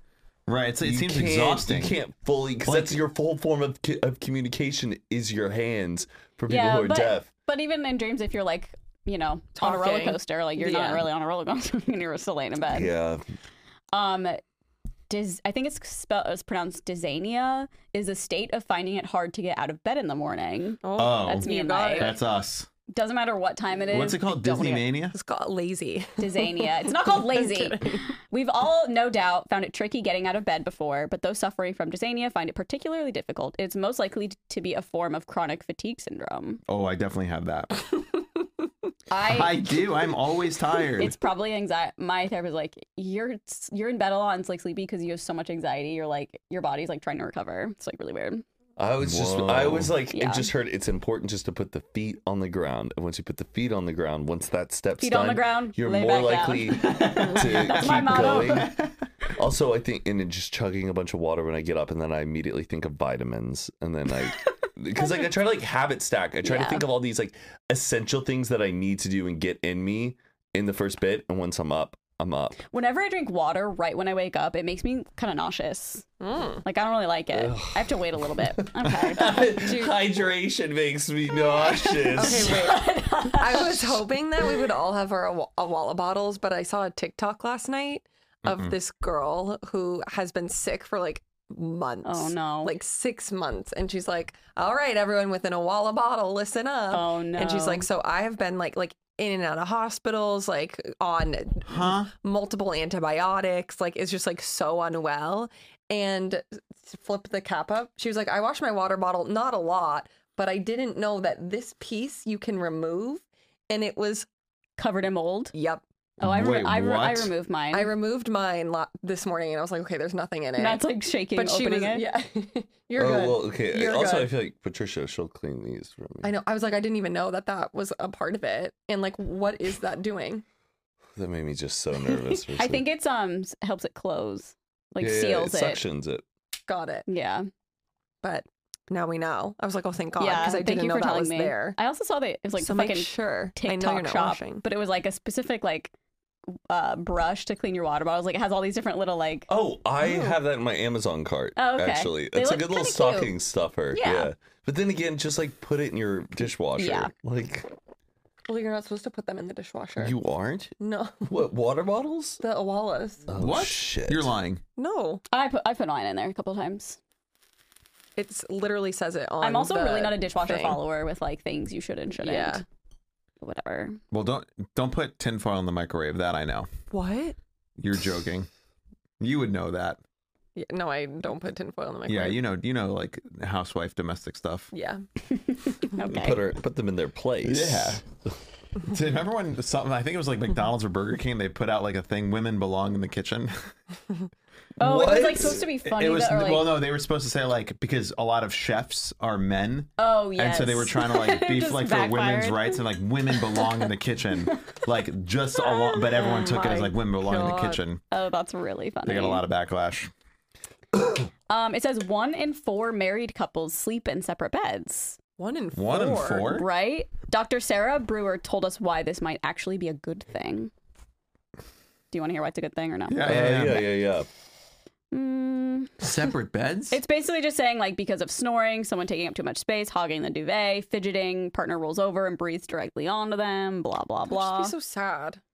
Right. It's, it You seems can't- exhausting. You can't fully because Like- that's your full form of co- of communication is your hands for people yeah, who are but, deaf. but even in dreams if you're like, you know, on a roller Talking. coaster, like you're not Yeah. really on a roller coaster and you're still laying in bed. Yeah, Um, dis- I think it's spelled it's pronounced dysania is a state of finding it hard to get out of bed in the morning. Oh, That's that's, me You and got Mike. it. us. Doesn't matter what time it is. What's it called? don't wanna Disney get- Mania. It's called lazy. Dysania. It's not called lazy. We've all, no doubt, found it tricky getting out of bed before, but those suffering from dysania find it particularly difficult. It's most likely to be a form of chronic fatigue syndrome. Oh, I definitely have that. I. I do. I'm always tired. it's probably anxiety. My therapist is like you're you're in bed a lot and it's like sleepy because you have so much anxiety. You're like your body's like trying to recover. It's like really weird. I was just Whoa. I was like Yeah. it just heard it's important just to put the feet on the ground and once you put the feet on the ground once that step's Feet on done the ground, you're lay more back likely down. to my keep motto. going. Also, I think and then just chugging a bunch of water when I get up and then I immediately think of vitamins and then I. Because like I try to like habit stack, I try Yeah. to think of all these like essential things that I need to do and get in me in the first bit, and once I'm up, I'm up. Whenever I drink water right when I wake up, it makes me kind of nauseous. Mm. Like I don't really like it. I have to wait a little bit. I'm tired. Hydration makes me nauseous. Okay, wait. I was hoping that we would all have our wa- a wall of bottles, but I saw a TikTok last night of this girl who has been sick for like months. Oh, no. Like six months. And she's like, All right, everyone within a wall of bottle, listen up. Oh, And she's no. like, So I have been like like in and out of hospitals, like on huh? multiple antibiotics, like is just like so unwell. And flip the cap up. She was like, I washed my water bottle, not a lot, but I didn't know that this piece you can remove. And it was, Covered in mold. yep. Oh, I, re- Wait, I, re- I what? removed mine. I removed mine lo- this morning and I was like, okay, there's nothing in it. Matt's like shaking, but she opening was, it. yeah. You're oh good. well, okay. You're also, good. I feel like Patricia, she'll clean these for me. I know. I was like, I didn't even know that that was a part of it. And like, what is that doing? That made me just so nervous. for a I second. think it's um s- helps it close, like Yeah, yeah, seals it. suctions it. Got it. Yeah, But now we know. I was like, oh, thank God. yeah. Because I Thank didn't you know for that telling was me. there. I also saw that it was like so the make fucking sure. I know you're TikTok not shop, washing. but it was like a specific like uh, brush to clean your water bottles. Like it has all these different little like Oh, I have that in my Amazon cart. Oh, okay. Actually, They it's a look good little kinda stocking cute. stuffer. Yeah. Yeah. But then again, just like put it in your dishwasher. Yeah. Like Well, you're not supposed to put them in the dishwasher. you aren't. no, What water bottles? the Awalas. Oh, What? Shit. You're lying. No, I put I put mine in there a couple times. It's literally says it on. I'm also the really not a dishwasher thing. follower with like things you should and shouldn't. Yeah. Whatever. Well, don't don't put tinfoil in the microwave. That I know. What? You're joking. you would know that. Yeah, no, I don't put tinfoil in the yeah, microwave. you know, you know, like housewife domestic stuff. Yeah. Okay. Put her, put them in their place. Do you remember when something? I think it was like McDonald's or Burger King. They put out like a thing: "Women belong in the kitchen." Oh, it was like What? supposed to be funny. it was though, or, like, well, no, they were supposed to say like because a lot of chefs are men. Oh yes. And so they were trying to like beef Just like for women's backfired. rights and like women belong in the kitchen, like just along. But everyone took it as like women belong in the God. kitchen. Oh, that's really funny. They got a lot of backlash. Um, it says one in four married couples sleep in separate beds, One in four. One in four. right? Dr. Sarah Brewer told us why this might actually be a good thing. Do you want to hear why it's a good thing or not? Uh, yeah, yeah, yeah. Mm, Separate beds. it's basically just saying like because of snoring, someone taking up too much space, hogging the duvet, fidgeting, partner rolls over and breathes directly onto them, blah blah blah. She'd be so sad.